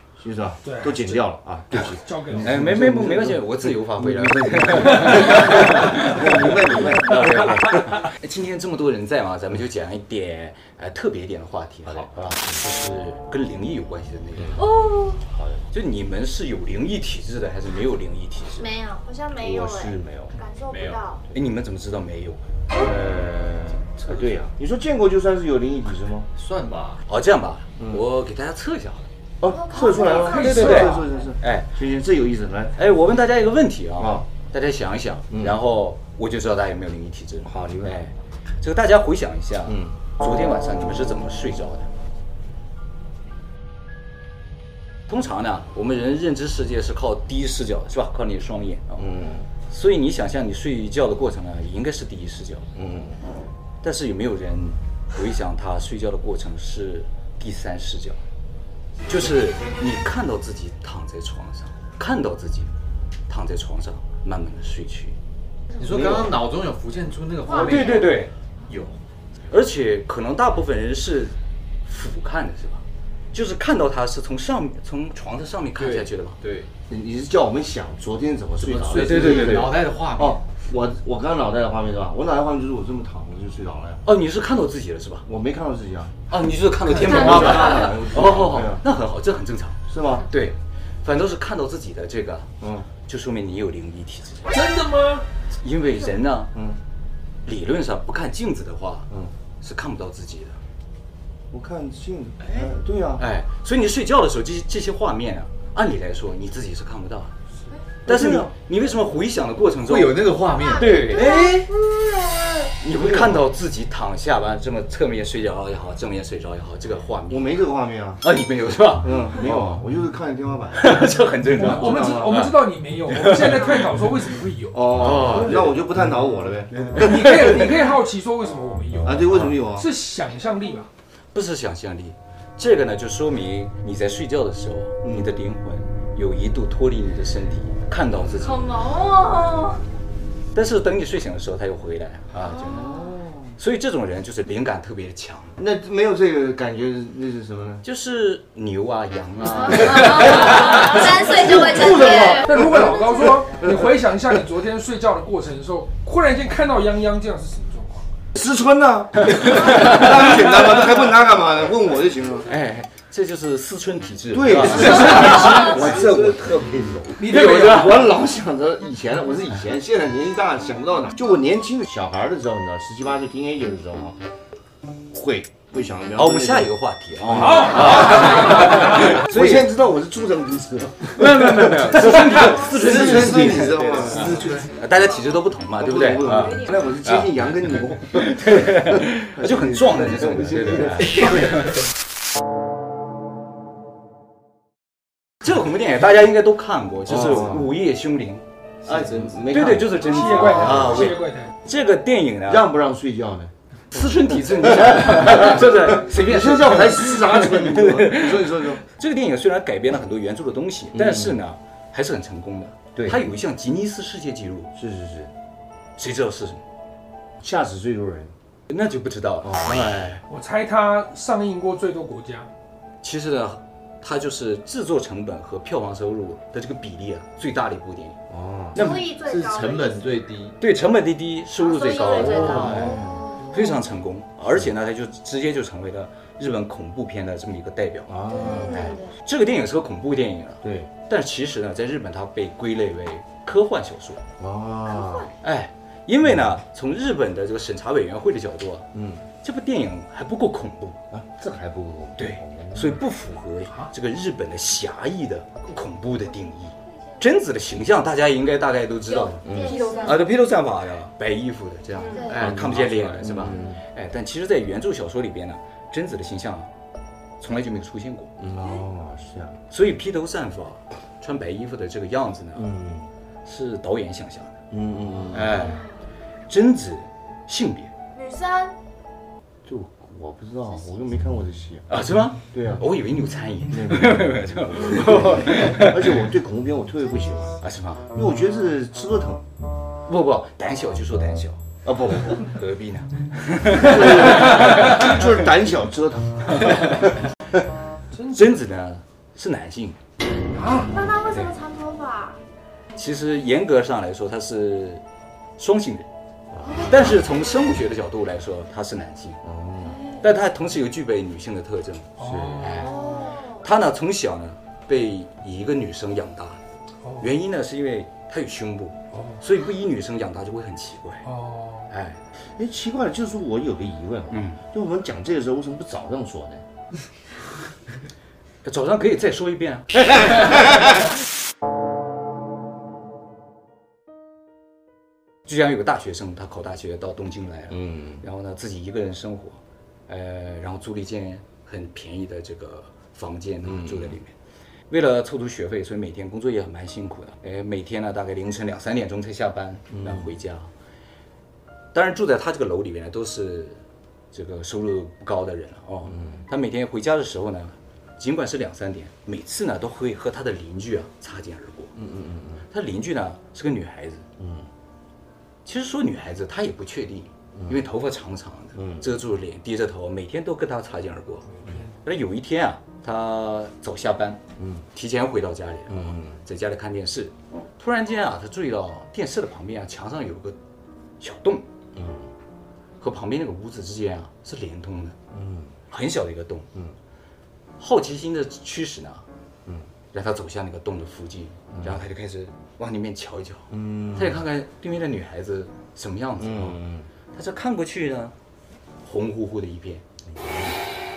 是不是啊？对都剪掉了啊，对不起，交给老高。哎，没没没没关系，我自由发挥了。明白明白。 今天这么多人在嘛，咱们就讲一点呃特别一点的话题，好的吧？就是跟灵异有关系的内容。哦，好的，就你们是有灵异体质的，还是没有灵异体质？没有，好像没有我哎、是没有，感受不没有。到。哎，你们怎么知道没有？呃，对呀、你说见过就算是有灵异体质吗？算吧，哦，这样吧，我给大家测一下好了。哦，测出来了，对对测对测测测，哎行行，这有意思，来，哎，我问大家一个问题啊啊，大家想一想，然后我就知道大家有没有灵异体质。好你问哎，这个大家回想一下，嗯嗯，昨天晚上你们是怎么睡着的？通常呢，我们人认知世界是靠第一视角，是吧？靠你的双眼啊。嗯。所以你想象你睡觉的过程呢，啊也应该是第一视角。嗯，但是有没有人回想他睡觉的过程是第三视角？就是你看到自己躺在床上，看到自己躺在床上慢慢的睡去。你说刚刚脑中有浮现出那个画哦面，对对对，有，而且可能大部分人是俯瞰的，是吧？就是看到他是从上面从床的上面看下去的吧？对，你你是叫我们想昨天怎么睡怎么着的？睡对对对对脑袋的画面，哦，我我刚刚脑袋的画面是吧？我脑袋画面就是我这么躺着就睡着了呀，哦，你是看到自己了是吧？我没看到自己啊，哦，你就是看到天花看到板了了。看哦，到了好好对啊，那很好，这很正常。是吗？对，反倒是看到自己的这个，嗯就说明你有灵异体质。真的吗？因为人呢，嗯，理论上不看镜子的话，嗯是看不到自己的。我看镜子，哎，对呀、哎，所以你睡觉的时候，这些这些画面啊，按理来说你自己是看不到的。但是你对啊你为什么回想的过程中会有那个画面，对，哎，嗯，你会看到自己躺下完这么侧面睡着也好，正面睡着也好，这个画我面没这个画面啊，啊，你没有是吧？嗯，没有啊，我就是看着天花板。 这很正常。我们知我们知道你没有，我们现在探讨说为什么会有。哦，那我就不探讨我了呗。你可以你可以好奇说为什么我们有，啊，对，为什么有啊？是想象力吧？不是想象力，这个呢就说明你在睡觉的时候，你的灵魂有一度脱离你的身体，看到自己，好萌哦。但是等你睡醒的时候，它又回来啊，就那所以这种人就是灵感特别强，那没有这个感觉，那是什么呢？就是牛啊、羊啊，三岁就会这样。但如果老高说，你回想一下你昨天睡觉的过程的时候，忽然间看到泱泱这样是什么状况？思春呐，那很简单嘛，那还问他干嘛呢？问我就行了。哎，这就是思春体质。对，思春 我哎这我特别有，你有有的我老想着以前，我是以前，现在年纪大想不到哪。就我年轻的小孩的时候，你知道，十七八岁 teenager 的时候啊，会会想着。好，我们下一个话题啊，我现在知道我是出生鼻子了，没有没有没有没有，思春体思 思春体你知道吗？思春。质，大家体质都不同嘛，对不对？啊，原来我是接近羊跟牛。就很壮的那种人，对对对。这个恐怖电影大家应该都看过，就是《午夜凶铃哎，真》，没对看对，就是真吸的血怪啊谈，。吸喂血怪谈，这个电影呢，让不让睡觉呢？思春体质，你想，就是随你便睡觉还吸啥春？你说你说你说，这个电影虽然改编了很多原著的东西，但是呢，还是很成功的。对它有一项吉尼斯世界纪录，是是是，谁知道是什么？吓死最多人。那就不知道了。哎，我猜他上映过最多国家，其实呢，它就是制作成本和票房收入的这个比例啊，最大的一部电影。哦，收益最是高，成本最低，对，成本最低，收入最高，啊收益最高哦非常成功。而且呢，它就直接就成为了日本恐怖片的这么一个代表。啊，嗯这个电影是个恐怖电影啊，对，但其实呢，在日本它被归类为科幻小说。哇，哎，因为呢，从日本的这个审查委员会的角度啊，嗯，这部电影还不够恐怖，啊，这还不够。对，嗯所以不符合啊这个日本的狭义的恐怖的定义。贞子的形象大家应该大概都知道的，电视啊，这披头散发的，白衣服的这样，对哎，嗯看不见脸的是吧？哎，但其实，在原著小说里边呢，贞子的形象啊从来就没有出现过，哦，是啊，所以披头散发、穿白衣服的这个样子呢，嗯是导演想象的。嗯嗯嗯，哎，贞子性别女生就我不知道，我又没看过这戏。啊，是吗？对 啊我以为你有参与没有没有没有而且我对恐怖片我特别不喜欢，啊，是吗？因为我觉得是折腾。不不，胆小就说胆小，啊不不不，何必呢？ 就是胆小折腾。贞子呢是男性，那他为什么长头发？其实严格上来说他是双性人，哦但是从生物学的角度来说他是男性，但他同时又具备女性的特征。哦，他呢从小呢被以一个女生养大哦，原因呢是因为他有胸部，所以不以女生养大就会很奇怪。哦，哎，哎，奇怪，就是我有个疑问啊，嗯就我们讲这个时候为什么不早上说呢？早上可以再说一遍啊。就像有个大学生，他考大学到东京来了，嗯，然后呢自己一个人生活，呃，然后租了一间很便宜的这个房间，他住在里面。为了凑足学费，所以每天工作也很蛮辛苦的。哎，每天呢大概凌晨两三点钟才下班，然后回家。当然住在他这个楼里面呢，都是这个收入不高的人了哦。他每天回家的时候呢，尽管是两三点，每次呢都会和他的邻居啊擦肩而过。嗯嗯嗯嗯。他邻居呢是个女孩子。嗯。其实说女孩子，他也不确定，因为头发长长的，遮住脸，低着头，每天都跟他擦肩而过。但是有一天啊，他早下班，嗯，提前回到家里，嗯，在家里看电视，突然间啊，他注意到电视的旁边啊，墙上有个小洞，嗯，和旁边那个屋子之间啊是连通的，嗯，很小的一个洞，嗯，好奇心的驱使呢，嗯，让他走向那个洞的附近，嗯然后他就开始往里面瞧一瞧，嗯，他也看看对面的女孩子什么样子嗯啊，他这看过去呢，红乎乎的一片，嗯